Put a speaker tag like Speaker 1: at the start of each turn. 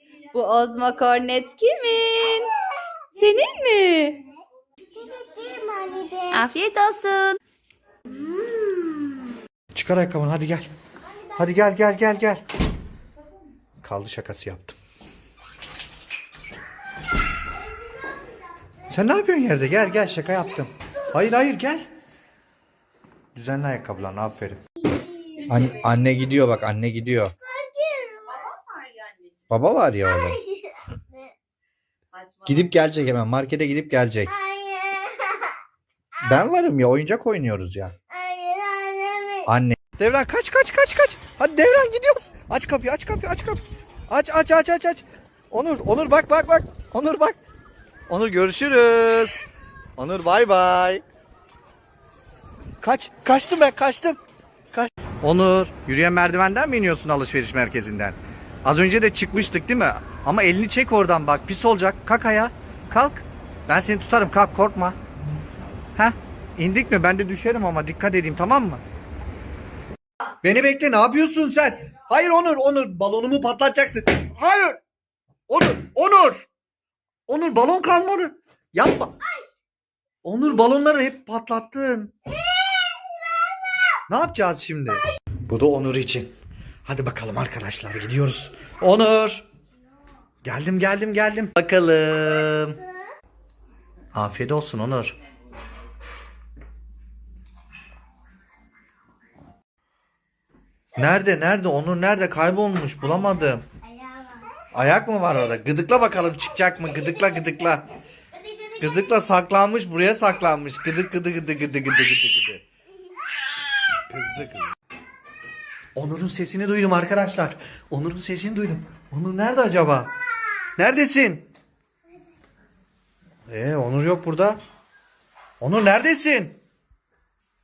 Speaker 1: bu Ozma Kornet kimin? Senin mi? Afiyet olsun.
Speaker 2: Çıkar ayakkabını hadi gel. Hadi gel gel gel gel. Kaldı şakası yaptım. Sen ne yapıyorsun yerde? Gel gel şaka yaptım. Hayır hayır gel. Düzenli ayakkabılarını aferin. An- anne gidiyor bak anne gidiyor. Baba var ya oğlum. Gidip gelecek hemen markete gidip gelecek.
Speaker 3: Hayır.
Speaker 2: Ben varım ya oyuncak oynuyoruz ya. Anne. Devran kaç kaç kaç kaç. Hadi Devran gidiyoruz. Aç kapıyı aç kapıyı aç kapıyı. Aç aç aç aç aç. Onur Onur bak bak bak. Onur bak. Onur görüşürüz. Onur bay bay. Kaç kaçtım ben kaçtım. Kaç. Onur yürüyen merdivenden mi iniyorsun alışveriş merkezinden? Az önce de çıkmıştık değil mi? Ama elini çek oradan bak pis olacak. Kalk ayağa. Kalk. Ben seni tutarım kalk korkma. Heh indik mi ben de düşerim ama dikkat edeyim tamam mı? Beni bekle ne yapıyorsun sen? Hayır Onur Onur balonumu patlatacaksın. Hayır. Onur Onur. Onur balon kalmadı. Yapma. Onur balonları hep patlattın. Ne yapacağız şimdi? Bu da Onur için. Hadi bakalım arkadaşlar gidiyoruz. Onur. Geldim geldim geldim. Bakalım. Afiyet olsun Onur. Nerede nerede Onur nerede kaybolmuş bulamadım. Ayak mı var orada? Gıdıkla bakalım çıkacak mı? Gıdıkla gıdıkla. Gıdıkla saklanmış buraya saklanmış. Gıdık gıdı gıdı gıdı gıdı gıdı gıdı. Kızdı kızdı. Onur'un sesini duydum arkadaşlar. Onur'un sesini duydum. Onur nerede acaba? Neredesin? Ee Onur yok burada. Onur neredesin?